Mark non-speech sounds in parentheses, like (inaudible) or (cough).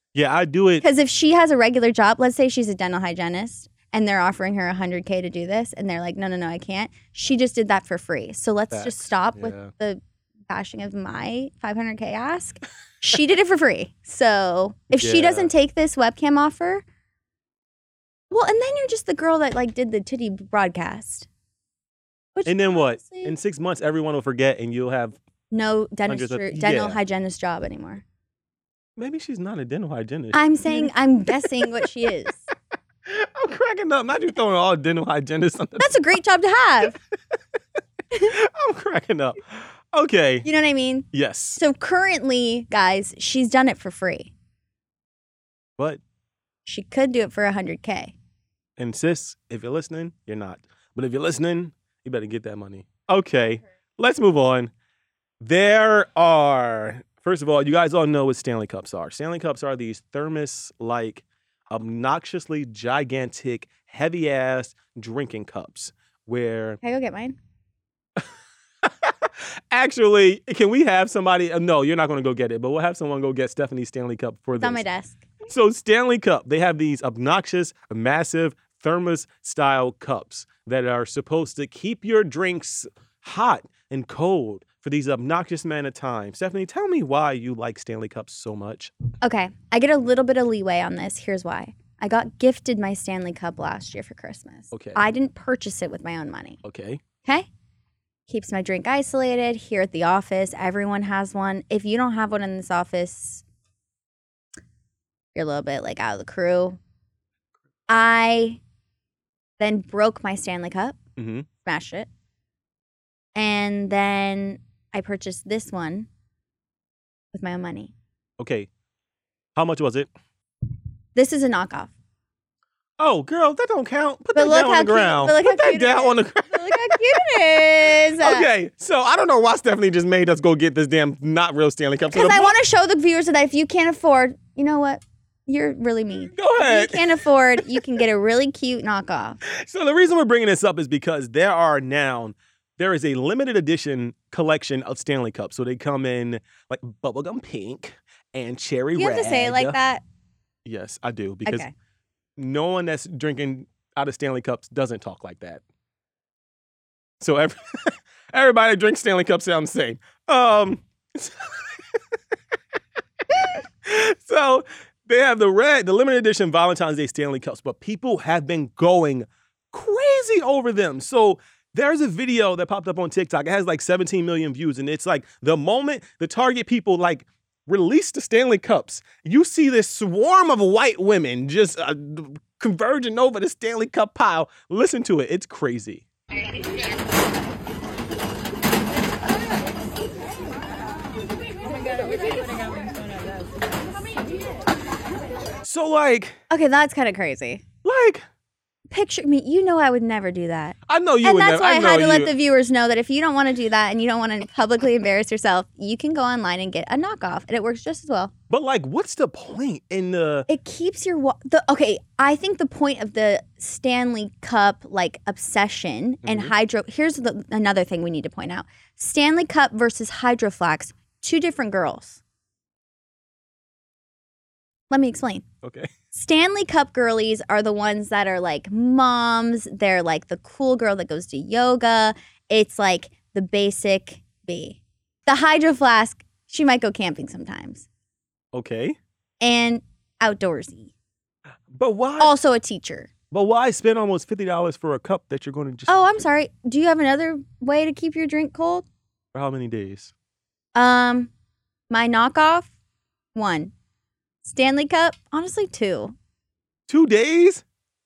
Yeah, I do it. Because if she has a regular job, let's say she's a dental hygienist and they're offering her 100K to do this, and they're like, no, no, no, I can't. She just did that for free. So let's just Facts, stop with yeah. the bashing of my 500K ask. she did it for free. So if she Yeah. doesn't take this webcam offer, well, and then you're just the girl that like did the titty broadcast. Which And then what? honestly, In six months, everyone will forget, and you'll have no hundreds of- dentist, dental yeah. hygienist job anymore. (laughs) maybe she's not a dental hygienist. I'm saying I'm guessing what she is. I'm cracking up. Not you throwing all dental hygienists. Under That's a great job to have. I'm cracking up. Okay. You know what I mean? Yes, So currently, guys, she's done it for free. but She could do it for 100K. and sis, if you're listening, you're not. But if you're listening, you better get that money. Okay, let's move on. There are, first of all, you guys all know what Stanley Cups are. Stanley Cups are these thermos like, obnoxiously gigantic, heavy ass drinking cups where Can I go get mine? actually, can we have somebody? uh, No, you're not going to go get it, but we'll have someone go get Stephanie Stanley Cup for It's this. on my desk. So Stanley Cup, they have these obnoxious, massive thermos style cups that are supposed to keep your drinks hot and cold for these obnoxious amount of time. Stephanie, tell me why you like Stanley Cups so much. Okay, I get a little bit of leeway on this. Here's why. I got gifted my Stanley Cup last year for Christmas. Okay. I didn't purchase it with my own money. Okay. Okay? Keeps my drink isolated here at the office. Everyone has one. If you don't have one in this office, you're a little bit like out of the crew. I then broke my Stanley Cup. Mm-hmm. smash it. And then I purchased this one with my own money. Okay. How much was it? This is a knockoff. Oh, girl, that don't count. Put that But look down how on the cute- ground. but look Put how that cute it down is. on the ground. (laughs) Look how cute it is. (laughs) Uh, Okay, so I don't know why Stephanie just made us go get this damn not real Stanley Cup. So Because the I bo- want to show the viewers that if you can't afford, you know what? You're really mean. Go If ahead. you can't afford, you can get a really cute (laughs) knockoff. So the reason we're bringing this up is because there are now there is a limited edition collection of Stanley Cups. So they come in like bubblegum pink and cherry You red. have to say it like that. Yes, I do because okay. no one that's drinking out of Stanley Cups doesn't talk like that. So every, (laughs) everybody that drinks Stanley Cups sounds the same. Um, (laughs) so they have the red, the limited edition Valentine's Day Stanley Cups, but people have been going crazy over them. So there's a video that popped up on TikTok. It has like 17 million views, and it's like the moment the target people like release the Stanley Cups, you see this swarm of white women just uh, converging over the Stanley Cup pile. Listen to it; it's crazy. So like, Okay, that's kind of crazy. like picture me. You know I would never do that. I know you and would that's never. why I, know had to you. let the viewers know that if you don't want to do that and you don't want to publicly embarrass yourself, you can go online and get a knockoff, and it works just as well. But like, what's the point in the? It keeps your wa- the okay. I think the point of the Stanley Cup like obsession and hydro. Here's the, another thing we need to point out: Stanley Cup versus Hydroflax, two different girls. Let me explain. Okay. Stanley Cup girlies are the ones that are like moms. They're like the cool girl that goes to yoga. It's like the basic B. The hydro flask, she might go camping sometimes Okay. and outdoorsy. But why? Also a teacher. But why spend almost fifty dollars for a cup that you're going to just Oh, I'm sorry. Do you have another way to keep your drink cold? for how many days? Um, my knockoff, one. Stanley Cup, honestly, two. Two days?